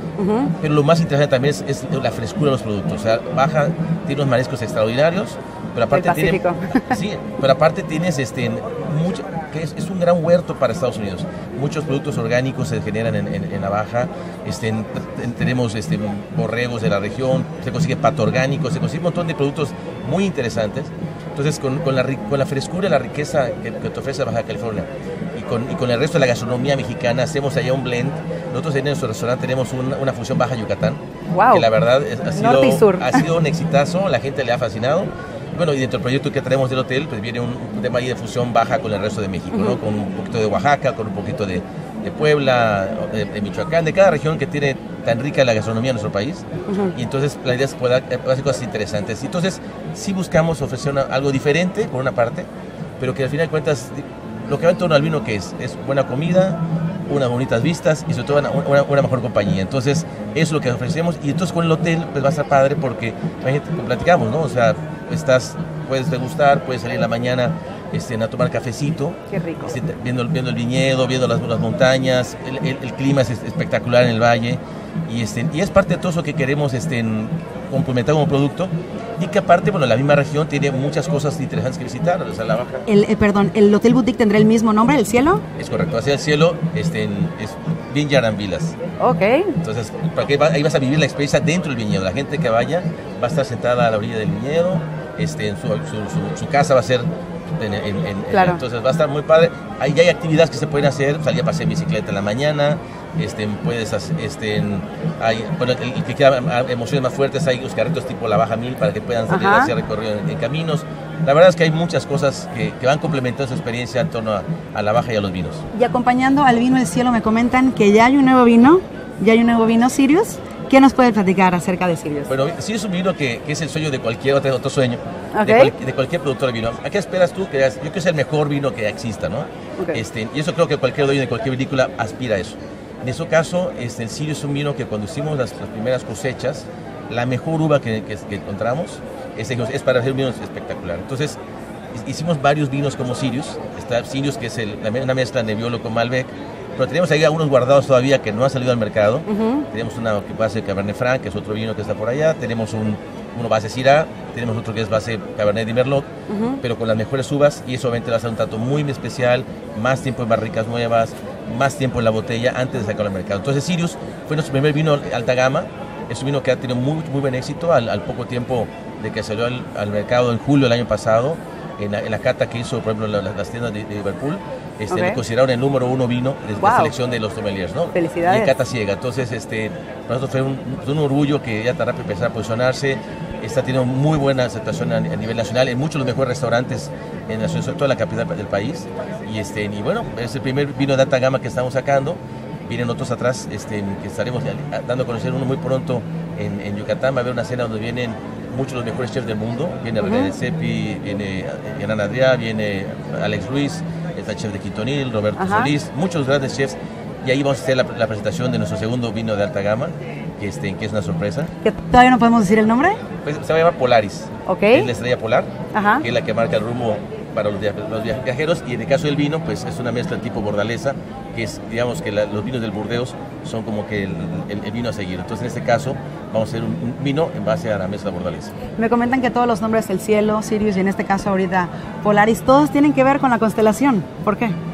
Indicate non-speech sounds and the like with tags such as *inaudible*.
pero lo más interesante también es, la frescura de los productos. O sea, Baja tiene unos mariscos extraordinarios, pero aparte, tiene, *laughs* sí, pero aparte tienes este, mucho, que es, un gran huerto para Estados Unidos. Muchos productos orgánicos se generan en, la Baja. Este, tenemos este, borregos de la región, se consigue pato orgánico, se consigue un montón de productos muy interesantes. Entonces, con, con, la, con la frescura y la riqueza que, que te ofrece Baja California y con, el resto de la gastronomía mexicana hacemos allá un blend. Nosotros en nuestro restaurante tenemos una fusión Baja Yucatán, que la verdad ha sido, ha sido un exitazo, la gente le ha fascinado. Bueno, y dentro del proyecto que traemos del hotel, pues viene un, tema ahí de fusión baja con el resto de México, ¿no? Con un poquito de Oaxaca, con un poquito de, Puebla, de, Michoacán, de cada región que tiene tan rica la gastronomía en nuestro país. Y entonces la idea es poder hacer cosas interesantes. Y entonces sí buscamos ofrecer algo diferente, por una parte, pero que al final de cuentas lo que va en torno al vino que es, es buena comida, unas bonitas vistas y sobre todo una, mejor compañía. Entonces, eso es lo que ofrecemos y entonces con el hotel pues va a estar padre porque platicamos, ¿no? O sea, estás, puedes degustar, puedes salir en la mañana este, a tomar cafecito. Qué rico. Este, viendo, viendo el viñedo, viendo las, las montañas, el, el, clima es espectacular en el valle y, este, y es parte de todo eso que queremos este, complementar como producto y que aparte, bueno, la misma región tiene muchas cosas interesantes que visitar, o sea, la Baja. El, eh, perdón, ¿el Hotel Boutique tendrá el mismo nombre, El Cielo? Es correcto, hacia el cielo este, es Vineyard Villas. Ok. Entonces, para que ahí vas a vivir la experiencia dentro del viñedo, la gente que vaya va a estar sentada a la orilla del viñedo, este, en su, su, su casa va a ser claro. entonces va a estar muy padre. Ahí ya hay actividades que se pueden hacer, salir a pasear en bicicleta en la mañana, este, puedes este, hay, bueno, el, que quiera emociones más fuertes, hay los carritos tipo la Baja Mil para que puedan salir hacia recorrido en, caminos. La verdad es que hay muchas cosas que, van complementando esa experiencia en torno a, la Baja y a los vinos. Y acompañando al vino El Cielo me comentan que ya hay un nuevo vino, ya hay un nuevo vino Sirius. ¿Qué nos puede platicar acerca de Sirius? Bueno, Sirius es un vino que, es el sueño de cualquier otro, otro sueño, de, cualquier productor de vino. ¿A qué esperas tú? Que yo creo que es el mejor vino que exista, ¿no? Este, y eso creo que cualquier dueño de cualquier película aspira a eso. En ese caso, este, el Sirius es un vino que cuando hicimos las, primeras cosechas, la mejor uva que, encontramos es, es, para hacer un vino espectacular. Entonces, hicimos varios vinos como Sirius. Está Sirius, que es una mezcla Nebbiolo con Malbec. Pero tenemos ahí algunos guardados todavía que no han salido al mercado. Tenemos una que base Cabernet Franc, que es otro vino que está por allá. Tenemos un, uno base Syrah. Tenemos otro que es base Cabernet de Merlot, pero con las mejores uvas. Y eso obviamente va a ser un trato muy especial, más tiempo en barricas nuevas, más tiempo en la botella antes de sacarlo al mercado. Entonces Sirius fue nuestro primer vino alta gama, es un vino que ha tenido muy, muy buen éxito al, poco tiempo de que salió al, mercado en julio del año pasado, en la, cata que hizo, por ejemplo, las, tiendas de, Liverpool, este, consideraron el número uno vino de, selección de los sommeliers, ¿no? Felicidades. Y en cata ciega. Entonces, este, para nosotros fue un, un orgullo que ya tan rápido empezar a posicionarse, está teniendo muy buena aceptación a, nivel nacional en muchos de los mejores restaurantes en la, sobre todo la capital del país. Y, este, y bueno, es el primer vino de alta gama que estamos sacando. Vienen otros atrás este, que estaremos dando a conocer uno muy pronto en, Yucatán. Va a haber una cena donde vienen muchos de los mejores chefs del mundo. Viene René Sepi, viene Hernán Adrià, viene Alex Ruiz, está el chef de Quitonil, Roberto Solís, muchos grandes chefs. Y ahí vamos a hacer la, la presentación de nuestro segundo vino de alta gama que, este, que es una sorpresa. ¿Que todavía no podemos decir el nombre? Pues, se va a llamar Polaris. Ok. Es la estrella polar, que es la que marca el rumbo para los, viajeros. Y en el caso del vino, pues es una mezcla tipo bordalesa, que es, digamos, que los vinos del Burdeos son como que el, vino a seguir. Entonces, en este caso, vamos a hacer un, vino en base a la mezcla bordalesa. Me comentan que todos los nombres, el cielo, Sirius y en este caso ahorita Polaris, todos tienen que ver con la constelación. ¿Por qué?